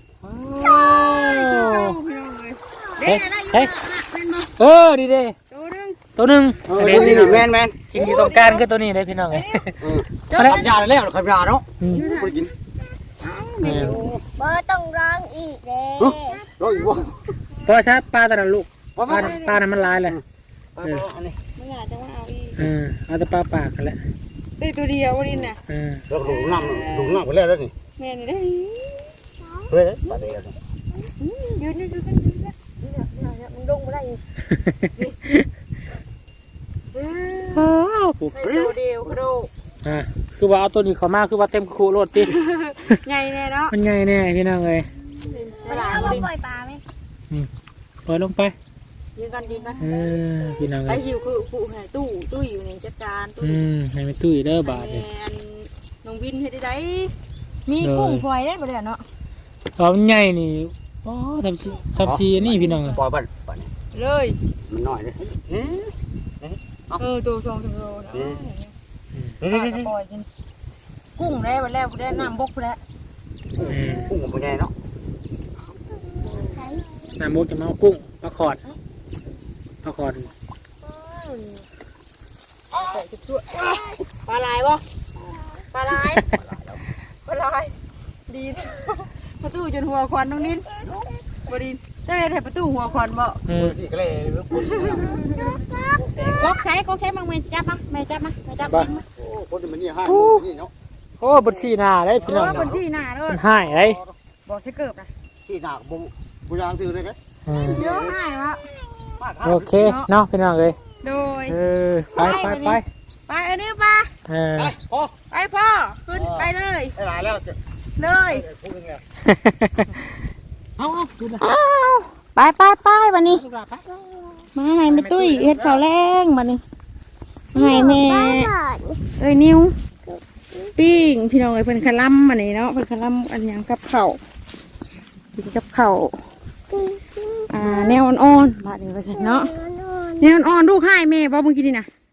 อ้าว พี่น้องเลย เฮ้เด้ยได้เฮ้ยเป็นมาเออดีเด้ตัวนึงตัวหนึ่งเออนี่นี่แมนแมนสิ่งที่ต้องการคือตัวนี้เลยพี่น้องเอ้ยขับยาแล้วขับยาเนาะอืมไปกินแม่นบ่ต้องร้องอีกเด้รออยู่บ่เพราะชาปลาตอนนั้นลูกว่าปลาปลานั้นมันลายเลยอันนี้มึงอาจจะว่าเอาอีกเออเอาแต่ปลาปากกันแหละตีตัวเดียวดินน่ะเออเราหลงน้ำหลงน้ำไปแล้วนี่แม่นี่ได้เฮ้ยปลาเดียวยืนยืนยืนยื นยืนเนี่ยมึงลงมาได้อีกอ้าวปุ๊บให้ตัวเดียวกระโดดอ่าคือว่าเอาตัวนี้เข้ามาคือว่าเต็มคูโรดติใหญ่แน่เนาะมันไงแน่พี่น้องเอ้ยเวลาเราปล่อยปลาไหมปล่อยลงไปยืนกันยืนกันเออพี่น้องไอเอ้ยหิวคือผู้ให้ตู้ตู้อยู่ในจัดการตู้อืมให้ไม่ตุ้ยเด้อบาทแมนี่นน้องวินเฮ็ดได้ไดมีกุ้งฝอยได้บ่ได้เนาะตอนมันใหญ่นี่ โอ้ทำซีทำซีอันนี่พี่น้องเอ้ยปล่อยบ้านปล่อยเลยมันน้อยเลยเออตัวสองตัวนะเฮ้ยปลากระปล่อยกินกุ้งได้บ่แล้วบ่ได้น้ำบกบ่แล้วเออกุ้งกับปัญญาเนาะน้ำมุกจะมาเอากุ้งปลาขอดปลาขอดใส่จุ๊ปลาลายบ่ปลาลายปลาลายดีนะ ประตูจนหัวควันน้องดินบดินเจ้าเฮ็ดให้ประตูหัวควันบ่อืมที่กระเลยหรือคนกกใช้กกใช้บางเมย์จับมาแม่จับมาแม่จับบ่มาโอ้คนที่มันนี่ห้างนี่เนาะโอ้บนสีหน้าได้พี่น้องโอ้เนาะบนที่หน้าเด้อมันหายได้บอกใช้เกิบนะที่หนักบุบุยางตื่นเลยกันอืมเยอะให้วะโอเคเนาะพี่น้องเลยโดยเออไปไปไปไปอันนี้ปะเออไปพอไปพ่อขึ้นไปเลยไอ้หลายแล้วจะ เลยพูดนึงแล้วเอาเอาดูนะอ้าวไปไปไปวันนี้ ดูนะไปมาให้แม่ตุ้ยเฮ็ดข้าวแรงบัดนี้มาให้แม่บ้านก่อนเอ้ยนิ้วปิ้งพี่น้องเอ้ยเพิ่นคลัมอันนี้เนาะเพิ่นคลัมอันหยังกับข้าวกินกับข้าวอ่าแนวอ่อนๆบาดนี้ว่าซั่นเนาะแนวอ่อนๆลูกให้แม่บ่เมื่อกี้นี่น่ะ